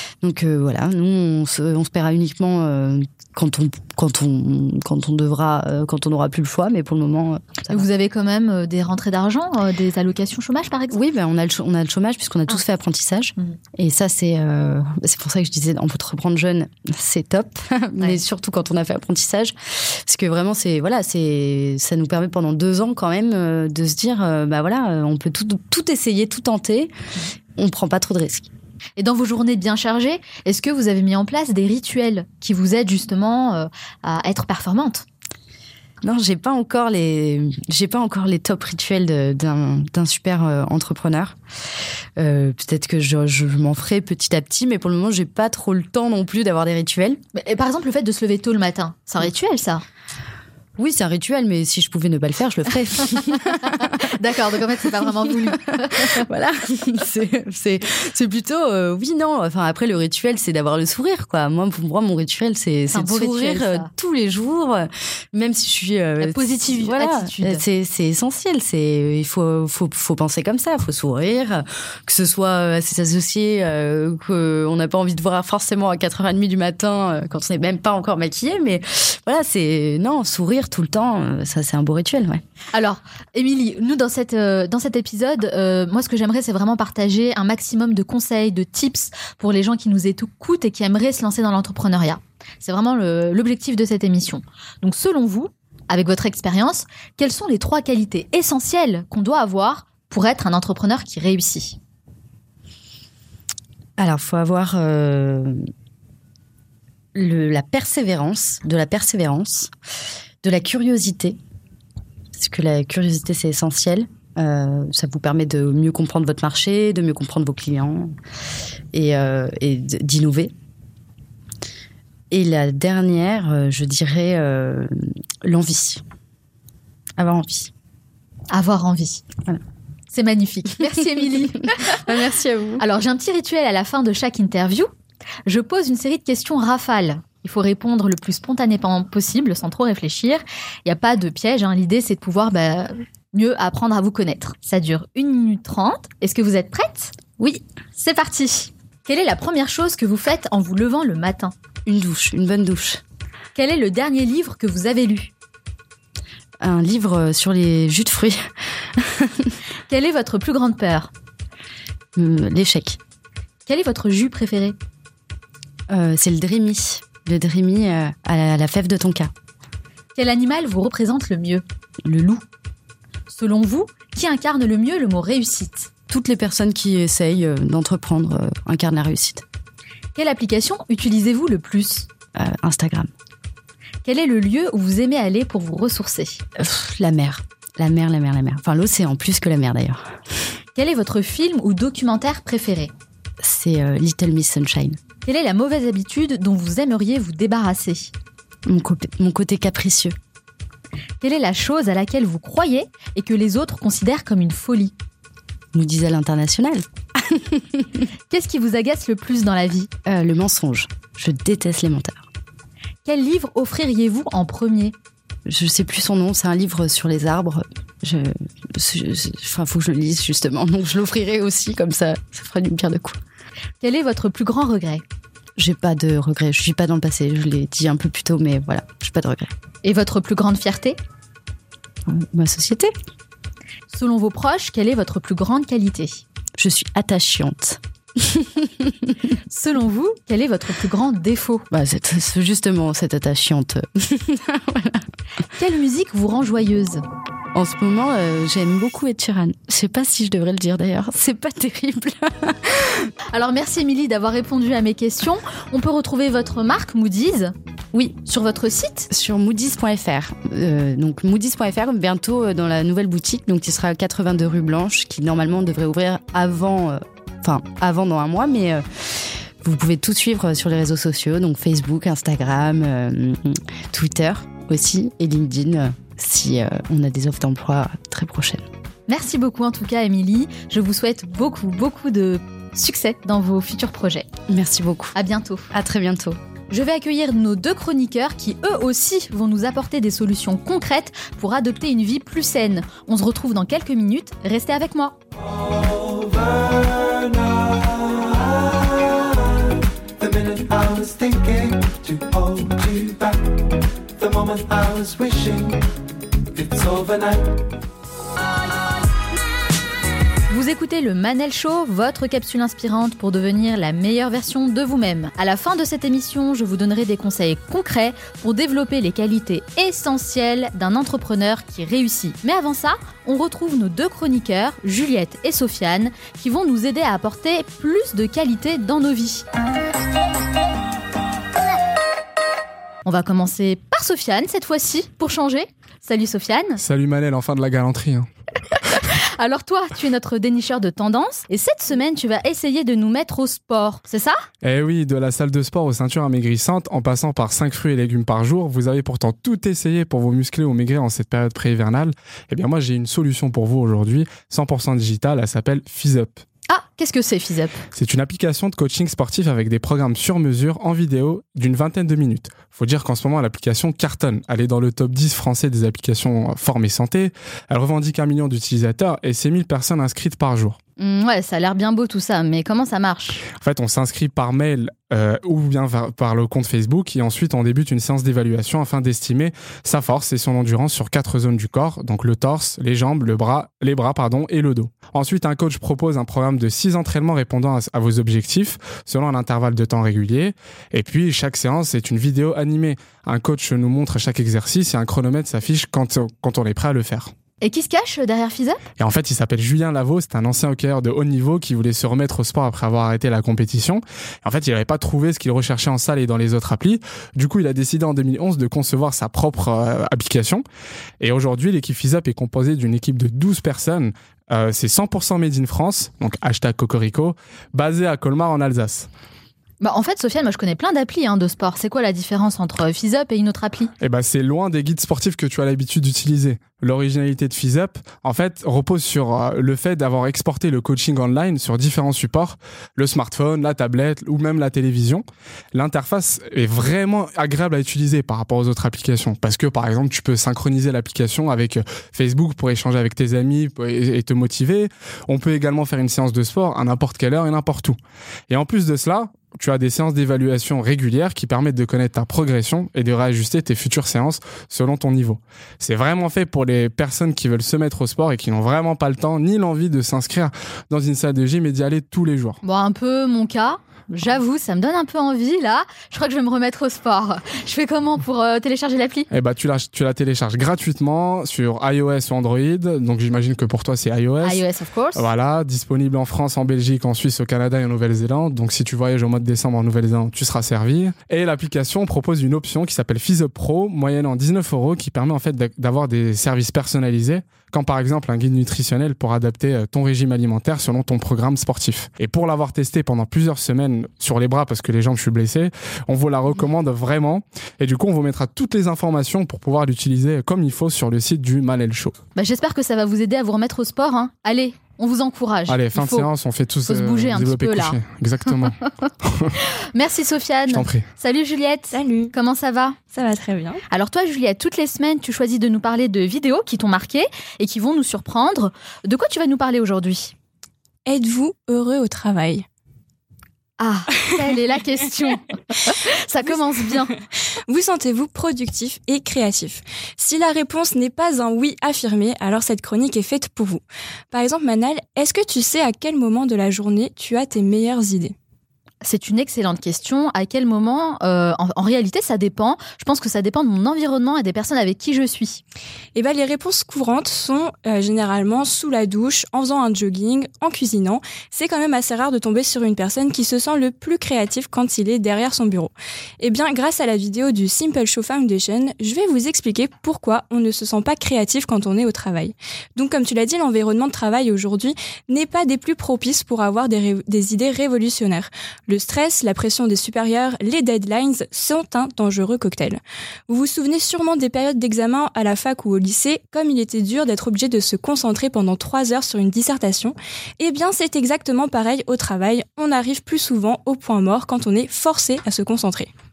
Donc euh, voilà, nous on se, on se paiera uniquement euh, quand on quand on quand on devra euh, quand on n'aura plus le choix, mais pour le moment. ça Et va. Vous avez quand même des rentrées d'argent, des allocations chômage par exemple? Oui, ben on a le ch- on a le chômage puisqu'on a Ah. tous fait apprentissage. Mmh. Et ça c'est euh, c'est pour ça que je disais entreprendre jeune, c'est top, mais surtout quand on a fait apprentissage parce que vraiment c'est voilà, c'est ça nous permet pendant deux ans quand même de se dire bah voilà, on peut tout tout essayer, tout tenter. On prend pas trop de risques. Et dans vos journées bien chargées, est-ce que vous avez mis en place des rituels qui vous aident justement euh, à être performante? Non, j'ai pas encore les, j'ai pas encore les top rituels d'un super euh, entrepreneur. Euh, Peut-être que je, je m'en ferai petit à petit, mais pour le moment, j'ai pas trop le temps non plus d'avoir des rituels. Et Par exemple, le fait de se lever tôt le matin, c'est un rituel ça? Oui, c'est un rituel, mais si je pouvais ne pas le faire, je le ferais. D'accord, donc en fait, c'est pas vraiment voulu. voilà, c'est plutôt euh, oui non. Enfin après le rituel, c'est d'avoir le sourire quoi. Moi pour moi mon rituel c'est de sourire rituel, euh, tous les jours, euh, même si je suis euh, La positive voilà, euh, C'est essentiel. C'est il faut faut faut penser comme ça. Faut sourire, que ce soit à ses associés euh, qu'on n'a pas envie de voir forcément à 4h30 du matin quand on n'est même pas encore maquillé. Mais voilà, c'est non sourire tout le temps. euh, Ça c'est un beau rituel. Ouais. Alors, Émilie, nous dans cette euh, dans cet épisode, euh, moi ce que j'aimerais c'est vraiment partager un maximum de conseils, de tips pour les gens qui nous écoutent et qui aimeraient se lancer dans l'entrepreneuriat. C'est vraiment l'objectif de cette émission. Donc selon vous, avec votre expérience, quelles sont les trois qualités essentielles qu'on doit avoir pour être un entrepreneur qui réussit? Alors, faut avoir euh, le- la persévérance, de la persévérance, de la curiosité, parce que la curiosité c'est essentiel. Euh, ça vous permet de mieux comprendre votre marché, de mieux comprendre vos clients et, euh, et d'innover. Et la dernière, euh, je dirais euh, l'envie. Avoir envie. Avoir envie. C'est magnifique. Merci Émilie. Merci à vous. Alors j'ai un petit rituel à la fin de chaque interview. Je pose une série de questions rafales. Il faut répondre le plus spontanément possible, sans trop réfléchir. Il n'y a pas de piège. hein. L'idée, c'est de pouvoir bah, mieux apprendre à vous connaître. Ça dure 1 minute 30. Est-ce que vous êtes prête? Oui. C'est parti. Quelle est la première chose que vous faites en vous levant le matin? Une douche, une bonne douche. Quel est le dernier livre que vous avez lu? Un livre euh, sur les jus de fruits. Quelle est votre plus grande peur? Euh, L'échec. Quel est votre jus préféré? Euh, c'est le Dreamy. Le Dreamy euh, à la, à la fève de tonka. Quel animal vous représente le mieux? Le loup. Selon vous, qui incarne le mieux le mot réussite? Toutes les personnes qui essayent euh, d'entreprendre euh, incarnent la réussite. Quelle application utilisez-vous le plus? Euh, Instagram. Quel est le lieu où vous aimez aller pour vous ressourcer? Pff, la mer. La mer, la mer, la mer. Enfin, l'océan, plus que la mer d'ailleurs. Quel est votre film ou documentaire préféré? C'est euh, Little Miss Sunshine. Quelle est la mauvaise habitude dont vous aimeriez vous débarrasser Mon, côté capricieux. Quelle est la chose à laquelle vous croyez et que les autres considèrent comme une folie Nous disent à l'international. Qu'est-ce qui vous agace le plus dans la vie Euh, le mensonge. Je déteste les menteurs. Quel livre offririez-vous en premier Je sais plus son nom, c'est un livre sur les arbres. Je, je- je- enfin, faut que je le lise justement, donc je l'offrirai aussi, comme ça, ça fera du bien de coup. Quel est votre plus grand regret J'ai pas de regrets, je suis pas dans le passé, je l'ai dit un peu plus tôt, mais voilà, j'ai pas de regrets. Et votre plus grande fierté? Euh, Ma société. Selon vos proches, quelle est votre plus grande qualité? Je suis attachante. Selon vous, quel est votre plus grand défaut? Bah, c'est justement cette attachante. Quelle musique vous rend joyeuse? En ce moment, euh, j'aime beaucoup Ed Sheeran. Je sais pas si je devrais le dire d'ailleurs, c'est pas terrible. Alors merci Émilie d'avoir répondu à mes questions. On peut retrouver votre marque Moody's? Oui, sur votre site? Sur moodys.fr. Euh, donc moodys.fr bientôt euh, dans la nouvelle boutique, donc qui sera à 82 rue Blanche, qui normalement devrait ouvrir avant, euh, enfin avant dans un mois, mais euh, vous pouvez tout suivre sur les réseaux sociaux, donc Facebook, Instagram, euh, Twitter aussi et LinkedIn euh, si euh, on a des offres d'emploi très prochaines. Merci beaucoup en tout cas Émilie. Je vous souhaite beaucoup, beaucoup de succès dans vos futurs projets. Merci beaucoup. À bientôt. À très bientôt. Je vais accueillir nos deux chroniqueurs qui eux aussi vont nous apporter des solutions concrètes pour adopter une vie plus saine. On se retrouve dans quelques minutes, restez avec moi. The minute I was thinking to hold you back. The moment I was wishing it's overnight. Vous écoutez le Manel Show, votre capsule inspirante pour devenir la meilleure version de vous-même. À la fin de cette émission, je vous donnerai des conseils concrets pour développer les qualités essentielles d'un entrepreneur qui réussit. Mais avant ça, on retrouve nos deux chroniqueurs, Juliette et Sofiane, qui vont nous aider à apporter plus de qualité dans nos vies. On va commencer par Sofiane cette fois-ci, pour changer. Salut Sofiane. Salut Manel, enfin de la galanterie. hein. Alors toi, tu es notre dénicheur de tendances et cette semaine, tu vas essayer de nous mettre au sport, c'est ça? Eh oui, de la salle de sport aux ceintures amaigrissantes, en passant par 5 fruits et légumes par jour, vous avez pourtant tout essayé pour vous muscler ou maigrir en cette période pré-hivernale. Eh bien moi, j'ai une solution pour vous aujourd'hui, 100% digitale, elle s'appelle FizzUp. Ah, qu'est-ce que c'est FizzUp C'est une application de coaching sportif avec des programmes sur mesure en vidéo d'une vingtaine de minutes. Faut dire qu'en ce moment, l'application cartonne. Elle est dans le top 10 français des applications forme et santé. Elle revendique un million d'utilisateurs et c'est 1000 personnes inscrites par jour. Hmm, Ouais, ça a l'air bien beau tout ça, mais comment ça marche? En fait, on s'inscrit par mail euh, ou bien par le compte Facebook et ensuite on débute une séance d'évaluation afin d'estimer sa force et son endurance sur quatre zones du corps, donc le torse, les jambes, le bras, les bras pardon, et le dos. Ensuite, un coach propose un programme de six entraînements répondant à, à vos objectifs selon un intervalle de temps régulier. Et puis, chaque séance est une vidéo animée. Un coach nous montre chaque exercice et un chronomètre s'affiche quand, quand on est prêt à le faire. Et qui se cache derrière FizzUp Et en fait, il s'appelle Julien Lavaux, c'est un ancien hockeyeur de haut niveau qui voulait se remettre au sport après avoir arrêté la compétition. En fait, il n'avait pas trouvé ce qu'il recherchait en salle et dans les autres applis. Du coup, il a décidé en 2011 de concevoir sa propre euh, application. Et aujourd'hui, l'équipe FizzUp est composée d'une équipe de 12 personnes. Euh, c'est 100% made in France, donc hashtag Cocorico, basé à Colmar en Alsace. Bah en fait, Sofiane, moi je connais plein d'applis hein, de sport. C'est quoi la différence entre FizzUp et une autre appli? Eh ben, c'est loin des guides sportifs que tu as l'habitude d'utiliser. L'originalité de FizzUp, en fait, repose sur euh, le fait d'avoir exporté le coaching online sur différents supports, le smartphone, la tablette ou même la télévision. L'interface est vraiment agréable à utiliser par rapport aux autres applications parce que, par exemple, tu peux synchroniser l'application avec euh, Facebook pour échanger avec tes amis et te motiver. On peut également faire une séance de sport à n'importe quelle heure et n'importe où. Et en plus de cela, tu as des séances d'évaluation régulières qui permettent de connaître ta progression et de réajuster tes futures séances selon ton niveau. C'est vraiment fait pour les personnes qui veulent se mettre au sport et qui n'ont vraiment pas le temps ni l'envie de s'inscrire dans une salle de gym et d'y aller tous les jours. Bon, un peu mon cas. J'avoue, ça me donne un peu envie là. Je crois que je vais me remettre au sport. Je fais comment pour euh, télécharger l'appli? Eh bah, tu la, tu la télécharges gratuitement sur iOS ou Android. Donc, j'imagine que pour toi, c'est iOS. iOS, of course. Voilà, disponible en France, en Belgique, en Suisse, au Canada et en Nouvelle-Zélande. Donc, si tu voyages au mois de décembre en Nouvelle-Zélande, tu seras servi. Et l'application propose une option qui s'appelle FizzUp Pro, moyennant 19 euros, qui permet en fait d'a- d'avoir des services personnalisés, comme par exemple un guide nutritionnel pour adapter euh, ton régime alimentaire selon ton programme sportif. Et pour l'avoir testé pendant plusieurs semaines sur les bras parce que les jambes je suis blessé, on vous la recommande vraiment. Et du coup, on vous mettra toutes les informations pour pouvoir l'utiliser comme il faut sur le site du Manel Show. Bah, J'espère que ça va vous aider à vous remettre au sport. hein. Allez, on vous encourage. Allez, fin de séance, on fait tous faut se bouger un petit développer peu, là. Exactement. Merci Sofiane. Je t'en prie. Salut Juliette. Salut. Comment ça va? Ça va très bien. Alors toi Juliette, toutes les semaines tu choisis de nous parler de vidéos qui t'ont marqué et qui vont nous surprendre. De quoi tu vas nous parler aujourd'hui? Êtes-vous heureux au travail? Ah, telle est la question. ça commence bien. Vous sentez-vous productif et créatif? Si la réponse n'est pas un oui affirmé, alors cette chronique est faite pour vous. Par exemple, Manal, est-ce que tu sais à quel moment de la journée tu as tes meilleures idées? C'est une excellente question. À quel moment Euh, en, réalité, ça dépend. Je pense que ça dépend de mon environnement et des personnes avec qui je suis. Eh ben, les réponses courantes sont euh, généralement sous la douche, en faisant un jogging, en cuisinant. C'est quand même assez rare de tomber sur une personne qui se sent le plus créatif quand il est derrière son bureau. Eh bien, grâce à la vidéo du Simple Show Foundation, je vais vous expliquer pourquoi on ne se sent pas créatif quand on est au travail. Donc, comme tu l'as dit, l'environnement de travail aujourd'hui n'est pas des plus propices pour avoir des idées révolutionnaires. Le stress, la pression des supérieurs, les deadlines sont un dangereux cocktail. Vous vous souvenez sûrement des périodes d'examen à la fac ou au lycée, comme il était dur d'être obligé de se concentrer pendant trois heures sur une dissertation. Eh bien, c'est exactement pareil au travail. On arrive plus souvent au point mort quand on est forcé à se concentrer.